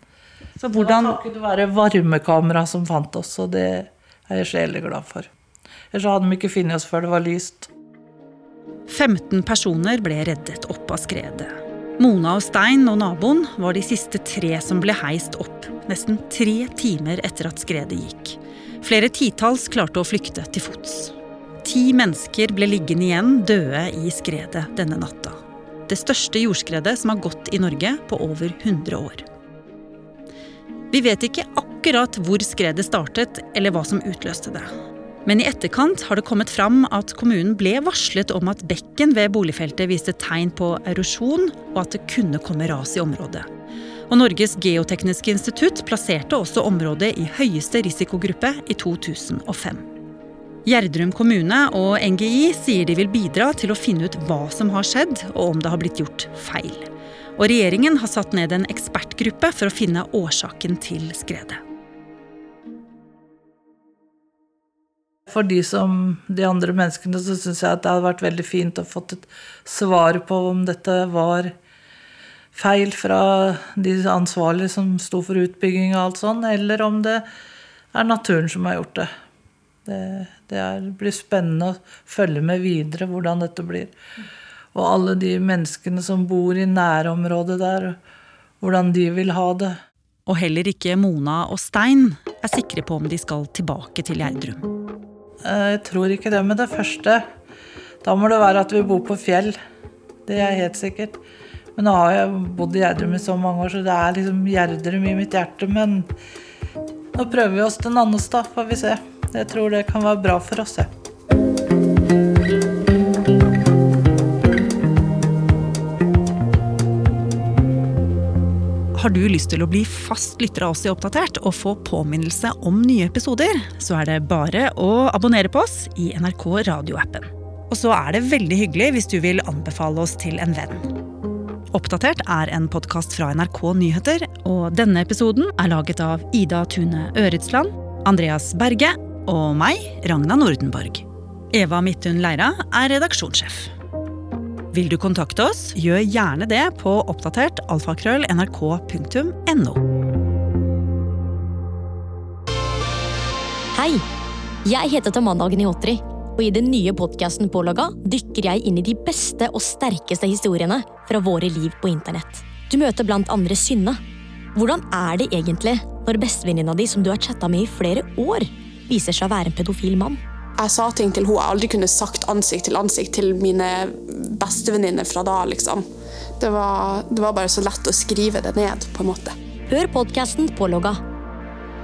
Så Hvordan hvordan takket være varmekamera som fant oss, og det er jeg sjelig glad for. Ellers hadde de ikke funnet oss før det var lyst. 15 personer ble reddet opp av skredet. Mona og Stein og naboen var de siste tre som ble heist opp, nesten tre timer etter at skredet gikk. Flere titalls klarte å flykte til fots. Ti mennesker ble liggende igjen døde i skredet denne natta. Det største jordskredet som har gått i Norge på over 100 år. Vi vet ikke akkurat hvor skredet startet, eller hva som utløste det. Men i etterkant har det kommet fram at kommunen ble varslet om at bekken ved boligfeltet viste tegn på erosjon, og at det kunne komme ras i området. Og Norges geotekniske institutt plasserte også området i høyeste risikogruppe i 2005. Gjerdrum kommune og NGI sier de vil bidra til å finne ut hva som har skjedd, og om det har blitt gjort feil. Og regjeringen har satt ned en ekspertgruppe for å finne årsaken til skredet. For de som de andre menneskene så syns jeg at det hadde vært veldig fint å fått et svar på om dette var feil fra de ansvarlige som sto for utbygging og alt sånn, eller om det er naturen som har gjort det. Det, det er, blir spennende å følge med videre hvordan dette blir. Og alle de menneskene som bor i nærområdet der, hvordan de vil ha det. Og heller ikke Mona og Stein er sikre på om de skal tilbake til Gjerdrum. Eh, Jeg tror ikke det med det første. Da må det være at vi bor på fjell. Det er helt sikkert. Men nå har jeg bodd i Gjerdrum i så mange år, så det er liksom Gjerdrum i mitt hjerte. Men nå prøver vi oss til Nannestad, får vi se. Jeg tror det kan være bra for oss, jeg. Har du lyst til å bli fast lytter av oss i Oppdatert og få påminnelse om nye episoder, så er det bare å abonnere på oss i NRK radioappen. Og så er det veldig hyggelig hvis du vil anbefale oss til en venn. Oppdatert er en podkast fra NRK Nyheter, og denne episoden er laget av Ida Tune Øretsland, Andreas Berge og meg, Ragna Nordenborg. Eva Midthun Leira er redaksjonssjef. Vil du kontakte oss, gjør gjerne det på oppdatert alfakrøll. Hei! Jeg heter Tamanna Agnihotri, og i den nye podkasten Pålaga dykker jeg inn i de beste og sterkeste historiene fra våre liv på internett. Du møter blant andre Synne. Hvordan er det egentlig når bestevenninna di, som du har chatta med i flere år, viser seg å være en pedofil mann? Jeg sa ting til henne jeg aldri kunne sagt ansikt til ansikt til mine bestevenninner fra da. liksom. Det var, det var bare så lett å skrive det ned, på en måte. Hør podkasten Pålogga.